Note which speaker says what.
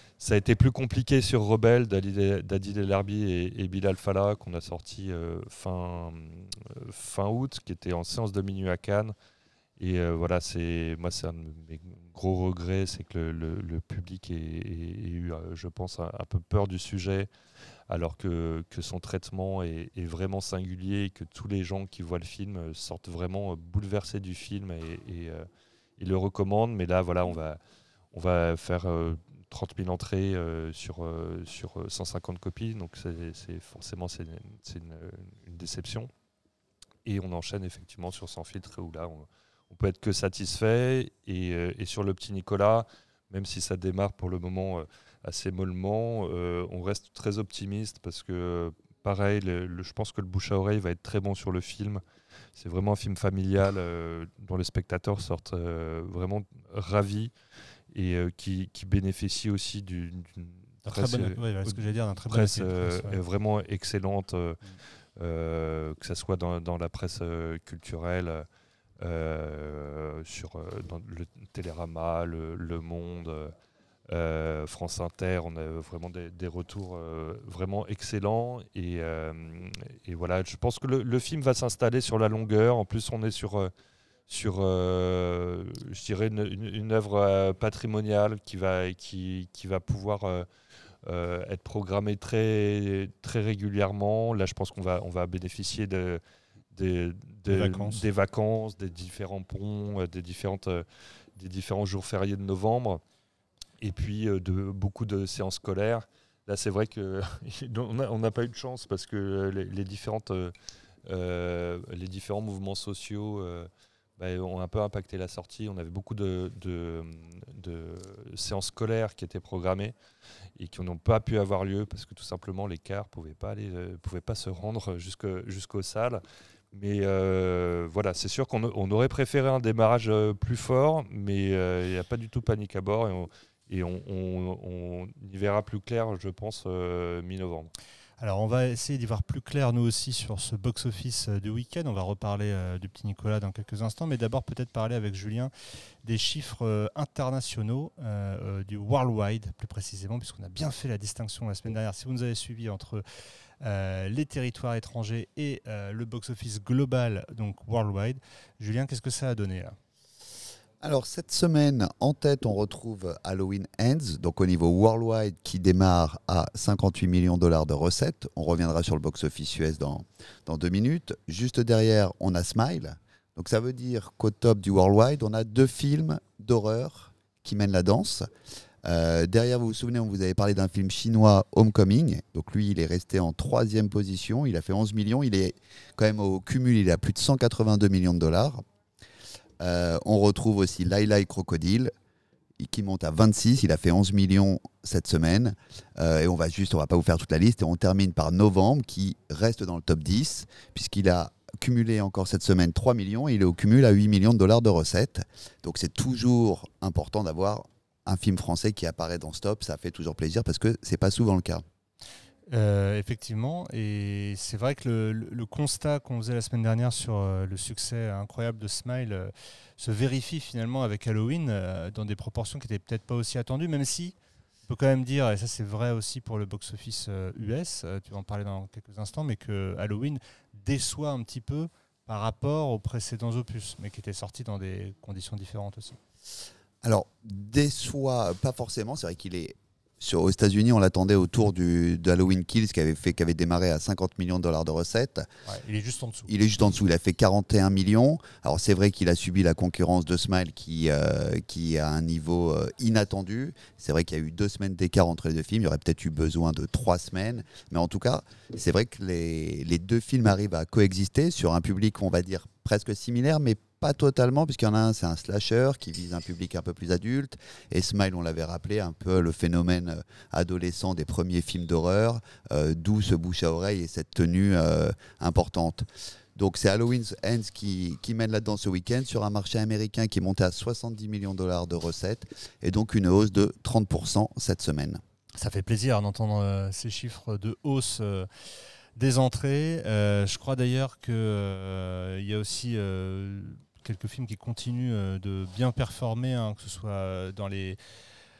Speaker 1: Ça a été plus compliqué sur Rebelle d'Adil El et, Bilal Fallah qu'on a sorti euh, fin, fin août, qui était en séance de minuit à Cannes. Et voilà, c'est moi c'est un de mes gros regrets, c'est que le, public ait, eu, je pense, un, peu peur du sujet alors que, son traitement est, vraiment singulier et que tous les gens qui voient le film euh, sortent vraiment euh, bouleversés du film et, euh, le recommandent. Mais là, voilà, on va, on va faire 30 000 entrées sur, sur 150 copies, donc c'est forcément c'est une, déception. Et on enchaîne effectivement sur Sans filtre où là, on, on peut être que satisfait. Et, sur le petit Nicolas, même si ça démarre pour le moment assez mollement. Euh, on reste très optimiste parce que, pareil, je pense que le bouche à oreille va être très bon sur le film. C'est vraiment un film familial euh, dont les spectateurs sortent euh, vraiment ravis et qui, bénéficie aussi d'une
Speaker 2: presse, ce que dire, très
Speaker 1: presse, vraiment excellente, mm. que ce soit dans, dans la presse culturelle. Sur dans le Télérama, le, Monde, Euh, France Inter, on a vraiment des, retours euh, vraiment excellents. Et, voilà, je pense que le, film va s'installer sur la longueur. En plus, on est sur, sur je dirais, une, œuvre patrimoniale qui va, qui va pouvoir être programmée très, très régulièrement. Là, je pense qu'on va, on va bénéficier de des, des, vacances. des, différents ponts, euh, des, différentes, euh, des différents jours fériés de novembre, et puis euh, de beaucoup de séances scolaires. Là, c'est vrai qu'on n'a pas eu de chance parce que les, différentes, les différents mouvements sociaux bah, ont un peu impacté la sortie. On avait beaucoup de, de, séances scolaires qui étaient programmées et qui n'ont pas pu avoir lieu parce que tout simplement les cars ne pouvaient, pas pouvaient pas se rendre jusqu'aux salles. Mais euh, voilà, c'est sûr qu'on aurait préféré un démarrage euh, plus fort, mais euh, il n'y a pas du tout panique à bord et on, y verra plus clair, je pense, mi-novembre.
Speaker 2: Alors on va essayer d'y voir plus clair nous aussi sur ce box-office du week-end. On va reparler du petit Nicolas dans quelques instants, mais d'abord peut-être parler avec Julien des chiffres internationaux du worldwide plus précisément, puisqu'on a bien fait la distinction la semaine dernière. Si vous nous avez suivis entre euh, les territoires étrangers et euh, le box-office global, donc worldwide. Julien, qu'est-ce que ça a donné là?
Speaker 3: Alors cette semaine, en tête, on retrouve Halloween Ends, donc au niveau worldwide, qui démarre à 58 millions de dollars de recettes. On reviendra sur le box-office US dans, dans deux minutes. Juste derrière, on a Smile. Donc ça veut dire qu'au top du worldwide, on a deux films d'horreur qui mènent la danse. Euh, derrière, vous vous souvenez, on vous avait parlé d'un film chinois, Homecoming. Donc lui, il est resté en troisième position. Il a fait 11 millions. Il est quand même au cumul, il a plus de 182 millions de dollars. Euh, on retrouve aussi Laila Crocodile qui monte à 26. Il a fait 11 millions cette semaine. Euh, et on va juste, on va pas vous faire toute la liste. Et on termine par Novembre qui reste dans le top 10 puisqu'il a cumulé encore cette semaine 3 millions il est au cumul à 8 millions de dollars de recettes. Donc c'est toujours important d'avoir un film français qui apparaît dans Stop, ça fait toujours plaisir parce que c'est pas souvent le cas.
Speaker 2: Euh, effectivement, et c'est vrai que le, constat qu'on faisait la semaine dernière sur euh, le succès incroyable de Smile euh, se vérifie finalement avec Halloween dans des proportions qui n'étaient peut-être pas aussi attendues, même si on peut quand même dire, et ça c'est vrai aussi pour le box-office US, tu vas en parler dans quelques instants, mais que Halloween déçoit un petit peu par rapport aux précédents opus, mais qui étaient sortis dans des conditions différentes aussi.
Speaker 3: Alors, déçoit pas forcément. C'est vrai qu'il est. Sur, aux États-Unis, on l'attendait autour du, de Halloween Kills qui avait, fait, qui avait démarré à 50 millions de dollars de recettes.
Speaker 2: il est juste en dessous.
Speaker 3: Il est juste en dessous. Il a fait 41 millions. Alors, c'est vrai qu'il a subi la concurrence de Smile qui, euh, qui a un niveau euh, inattendu. C'est vrai qu'il y a eu deux semaines d'écart entre les deux films. Il y aurait peut-être eu besoin de trois semaines. Mais en tout cas, c'est vrai que les, les deux films arrivent à coexister sur un public, on va dire, presque similaire, mais pas totalement, puisqu'il y en a un, c'est un slasher qui vise un public un peu plus adulte. Et Smile, on l'avait rappelé, un peu le phénomène euh, adolescent des premiers films d'horreur, euh, d'où ce bouche à oreille et cette tenue euh, importante. Donc c'est Halloween Ends qui, qui mène là-dedans ce week-end sur un marché américain qui monté à 70 millions de dollars de recettes et donc une hausse de 30% cette semaine.
Speaker 2: Ça fait plaisir d'entendre ces chiffres de hausse des entrées. je crois d'ailleurs qu'il il y a aussi quelques films qui continuent euh, de bien performer, hein, que ce soit dans les,